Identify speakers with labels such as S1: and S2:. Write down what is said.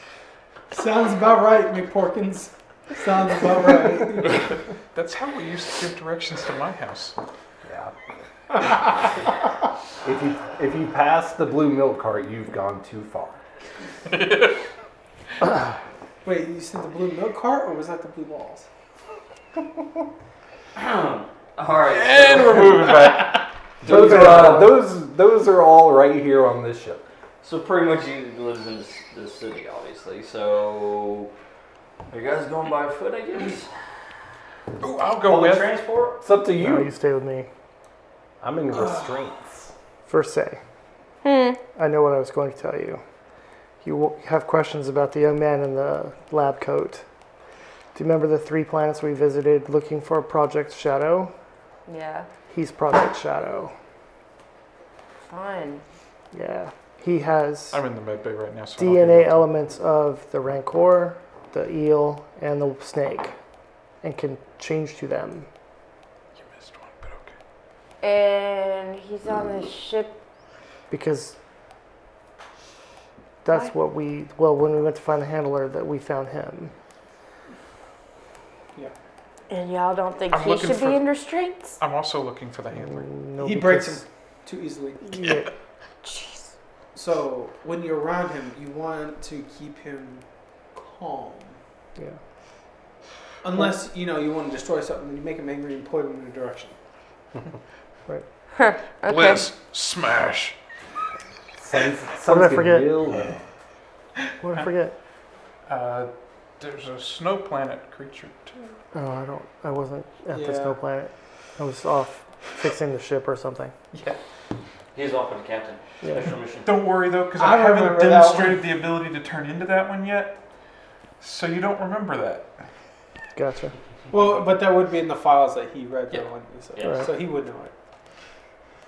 S1: Sounds about right, McPorkins. Sounds about right.
S2: That's how we used to give directions to my house.
S3: Yeah. if you if you pass the blue milk cart, you've gone too far.
S1: Wait, you said the blue milk cart or was that the blue balls?
S4: All right.
S2: And we're moving back.
S3: Those are uh, those those are all right here on this ship.
S4: So pretty much he lives in this, this city, obviously. So are you guys going by foot, I guess?
S2: Ooh, I'll go
S4: Public
S2: with.
S4: transport?
S3: It's up to
S5: you,
S3: you.
S5: you stay with me.
S3: I'm in restraints.
S5: First say.
S6: Hmm.
S5: I know what I was going to tell you. You w- have questions about the young man in the lab coat. Do you remember the three planets we visited looking for Project Shadow?
S6: Yeah.
S5: He's Project Shadow.
S6: Fine.
S5: Yeah. He has
S2: I'm in the med bay right now, so I don't
S5: DNA
S2: get-
S5: elements of the Rancor, the eel, and the snake, and can change to them.
S2: You missed one, but okay.
S6: And he's on the ship.
S5: because that's what we well when we went to find the handler that we found him
S6: And y'all don't think
S2: I'm
S6: he
S2: looking
S6: should
S2: for-
S6: be in restraints?
S2: I'm also looking for the handler.
S5: no,
S1: he breaks
S5: because-
S1: him too easily.
S5: yeah,
S6: Jeez.
S1: So when you're around him, you want to keep him calm.
S5: yeah
S1: Unless you know you want to destroy something, then you make him angry and point him in a direction.
S6: Okay.
S2: Bliss, smash.
S3: Sons,
S5: What
S3: sons
S5: did I
S3: get
S5: forget?
S3: real low.
S5: what i forget
S2: Uh, there's a snow planet creature too.
S5: oh i don't i wasn't at the
S1: Yeah.
S5: snow planet i was off fixing the ship or something
S2: Yeah.
S4: He's off with the captain.
S5: yeah
S4: Special mission.
S2: Don't worry though, because
S1: I
S2: I, haven't
S1: remember that
S2: demonstrated the ability to turn into that one yet. So you don't remember that.
S5: gotcha
S1: Well, but that would be in the files that he read. That
S4: Yeah.
S1: one, so,
S4: Yeah.
S5: Right.
S1: so he would know it.